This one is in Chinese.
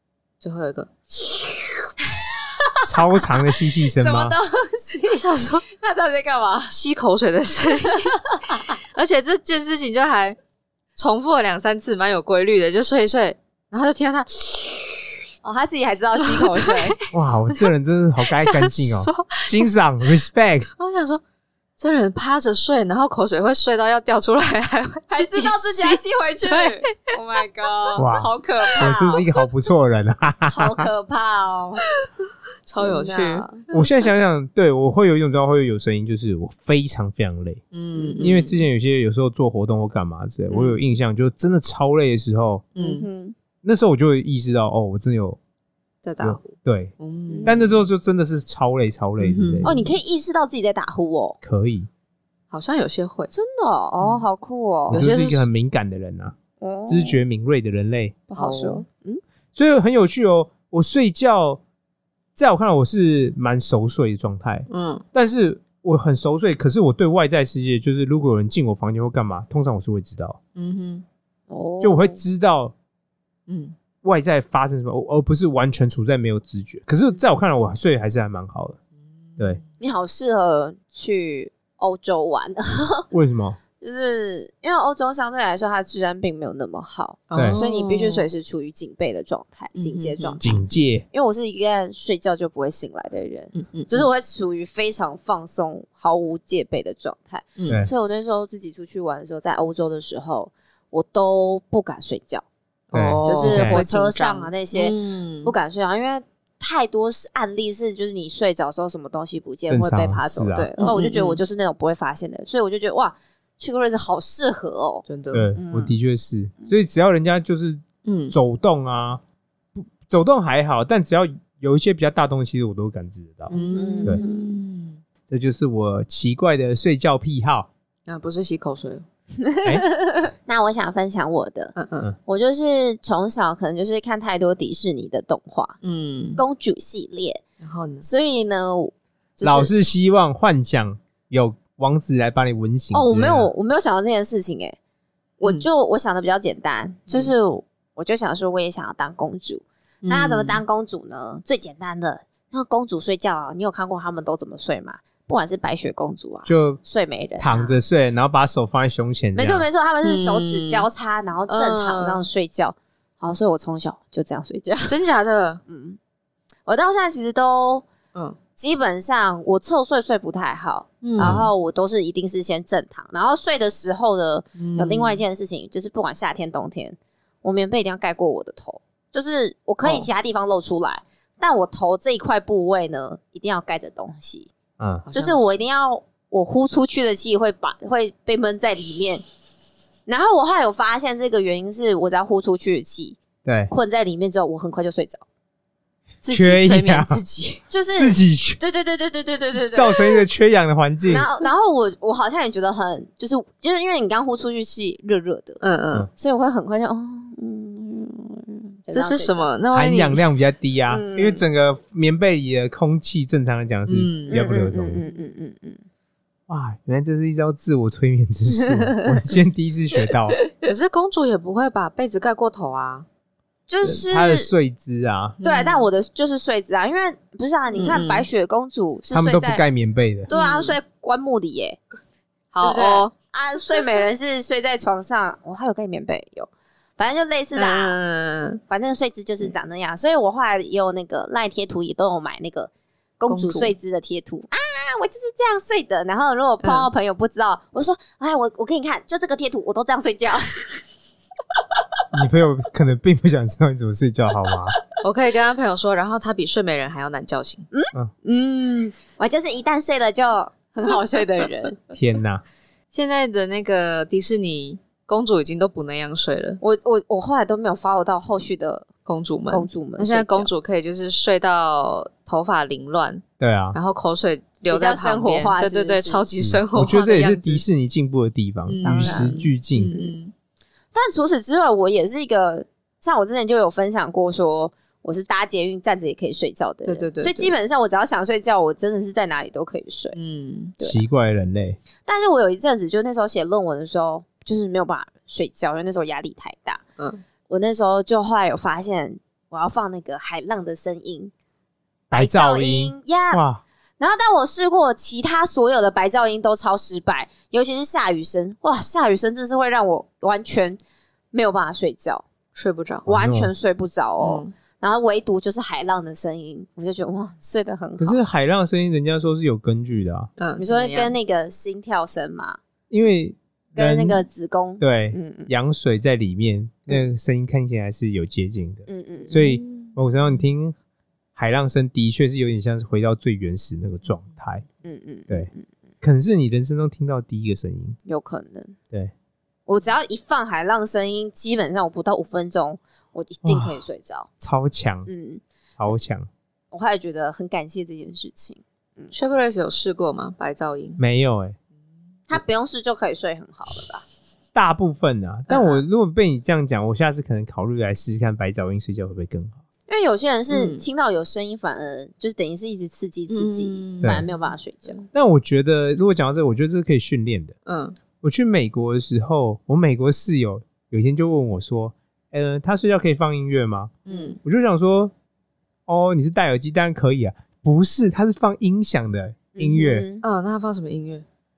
最后有一个，超长的吸气声什么吗？东西？我想说他到底在干嘛？吸口水的声音， 而且这件事情就还重复了两三次，蛮有规律的，就睡一睡，然后就听到他哦，他自己还知道吸口水， 哇，我这人真的好该干净哦，想说欣赏 respect，我想说，这人趴着睡，然后口水会睡到要掉出来，还会还自知己道自己要吸吸回 去。Oh my god，哇好可怕我是不哦，是一个好不错的人啊？好可怕哦，超有趣。嗯天哪我现在想想，对我会有一种状况会有声音，就是我非常非常累，嗯，因为之前有些有时候做活动或干嘛之类，我有印象，就真的超累的时候，嗯嗯哼，那时候我就会意识到，哦，我真的有在打呼，对，嗯，但那时候就真的是超累超累之类嗯的哦，你可以意识到自己在打呼哦，可以，好像有些会，真的哦，哦好酷我哦，就有些是一是个很敏感的人啊，哦知觉敏锐的人类，不好哦说，嗯，所以很有趣哦。我睡觉，在我看来我是蛮熟睡的状态，嗯但是我很熟睡，可是我对外在世界，就是如果有人进我房间或干嘛，通常我是会知道，嗯哼，哦，就我会知道嗯外在发生什么，而而不是完全处在没有知觉。可是在我看来，我睡得还是还蛮好的。对，你好适合去欧洲玩，哦为什么？ 就是因为欧洲相对来说它治安并没有那么好，哦对所以你必须随时处于警备的状态、嗯警戒状态。警戒，因为我是一个睡觉就不会醒来的人，嗯嗯，就是我会处于非常放松、毫无戒备的状态。嗯对所以我那时候自己出去玩的时候，在欧洲的时候，我都不敢睡觉，对哦就是火车上会紧啊张那些嗯不敢睡啊，因为。太多是案例是，就是你睡着的时候什么东西不见正会常被爬走，是啊对。哦那我就觉得嗯嗯我就是那种不会发现的人，所以我就觉得哇，去过瑞士好适合哦。真的，对嗯我的确是。所以只要人家就是嗯，走动啊，不走动还好，但只要有一些比较大东西，我都感知得到。嗯，对嗯，这就是我奇怪的睡觉癖好。那啊不是洗口水，哎、那我想分享我的，嗯嗯我就是从小可能就是看太多迪士尼的动画嗯，公主系列，然后呢？所以呢，就是、老是希望幻想有王子来把你吻醒。哦，我没有，嗯我没有想到这件事情哎、我嗯就、我想的比较简单，就是我就想说我也想要当公主，嗯那要怎么当公主呢？最简单的，那公主睡觉啊，你有看过他们都怎么睡吗？不管是白雪公主啊，就睡美人、躺。着睡，然后把手放在胸前。没错没错，错。他们是手指交叉，然后正躺嗯这样睡觉。好，所以我从小就这样睡觉。 嗯？真假的？嗯，我到现在其实都嗯基本上我侧睡睡不太好，嗯然后我都是一定是先正躺，然后睡的时候呢，嗯有另外一件，件事情、就是不管夏天冬天，我棉被一定要盖过我的头，就是我可以哦其他地方露出来，但我头这一块部位呢一定要盖着东西，嗯，好像就是我一定要我呼出去的气会把会被闷在里面。然后我后来有发现，这个原因是我只要呼出去的气对，困在里面之后，我很快就睡着，自己缺催眠氧自己，就是自己对对对对对对对对对。造成一个缺氧的环境然。后，然后我我好像也觉得很，就是就是因为你刚呼出去气热热的，嗯嗯，所以我会很快就哦，嗯，嗯 这是什？ 么？那万含一氧量比较低啊，嗯因为整个棉被里的空气，正常来讲是嗯比较不流通的。嗯嗯嗯嗯哇，原来这是一招自我催眠之术，啊我今天第一次学到。可是公主也不会把被子盖过头啊。就是她的睡姿啊，对，嗯但我的就是睡姿啊，因为不是啊，你嗯看嗯白雪公主是他们睡都不在盖棉被的。对啊，嗯睡棺木里耶好对不对哦，啊，睡美人是睡在床上，我还有盖棉被有，反正就类似的啊，嗯，反正睡姿就是长那样，所以我后来也有那个赖贴图，也都有买那个公公主主睡姿的贴图啊，我就是这样睡的。然后如果碰到朋友不知道，我说哎，我我给你看，就这个贴图，我都这样睡觉。 你朋友可能并不想知道你怎么睡觉，好吗？ 我可以跟他朋友说，然后他比睡美人还要难叫醒。嗯，我就是一旦睡了就很好睡的 人。天哪，现在的那个迪士尼公主已经都不那样睡了，我我我后来都没有 follow 到后续的公主们。公主们那睡觉，现在公主可以就是睡到头发凌乱，对啊，然后口水流在比较生旁边活化对是不对对，是超级生活嗯化我觉得这也是的样子迪士尼进步的地方，嗯与时俱进。嗯嗯，但除此之外，我也是一个像我之前就有分享过说。我是搭捷运站着也可以睡觉的人，对对对所以对基本上我只要想睡觉，我真的是在哪里都可以睡。嗯，对奇怪的人类，但是我有一阵子，就那时候写论文的时候，就是没有办法睡觉，因为那时候压力太大。嗯，我那时候就后来有发现，我要放那个海浪的声音，白噪音，呀。Yeah 哇，然后，但我试过其他所有的白噪音都超失败，尤其是下雨声，哇，下雨声真是会让我完全没有办法睡觉，睡不着。哇完全睡不着哦。哦，然后唯独就是海浪的声音，我就觉得哇，睡得很好。可是海浪声音，人家说是有根据的啊，嗯，你说怎么样跟那个心跳声嘛，因为跟那人个子宫，对嗯嗯羊水在里面，那个声音看起来是有接近的。嗯嗯，所以某种程度你听海浪声，的确是有点像是回到最原始那个状态，嗯嗯，对可能是你人生中听到第一个声音。有可能。对，我只要一放海浪声音，基本上我不到五分钟，我一定可以睡着。超强，嗯，超强，我后来觉得很感谢这件事情， s h a k r a c e 有试过吗？白噪音，没有哎、他不用试就可以睡很好了吧？大部分啊，但嗯我如果被你这样讲，我下次可能考虑来试试看白噪音睡觉会不会更好。因为有些人是嗯听到有声音，反而就是等于是一直刺激刺激，嗯对反而没有办法睡觉。嗯但我觉得，如果讲到这个，我觉得这是可以训练的。嗯，我去美国的时候，我美国室友有一天就问我说：“呃，他睡觉可以放音乐吗？”嗯，我就想说，哦，你是戴耳机，当然可以啊。不是，他是放音响的音乐，嗯哦，那他放什么音乐？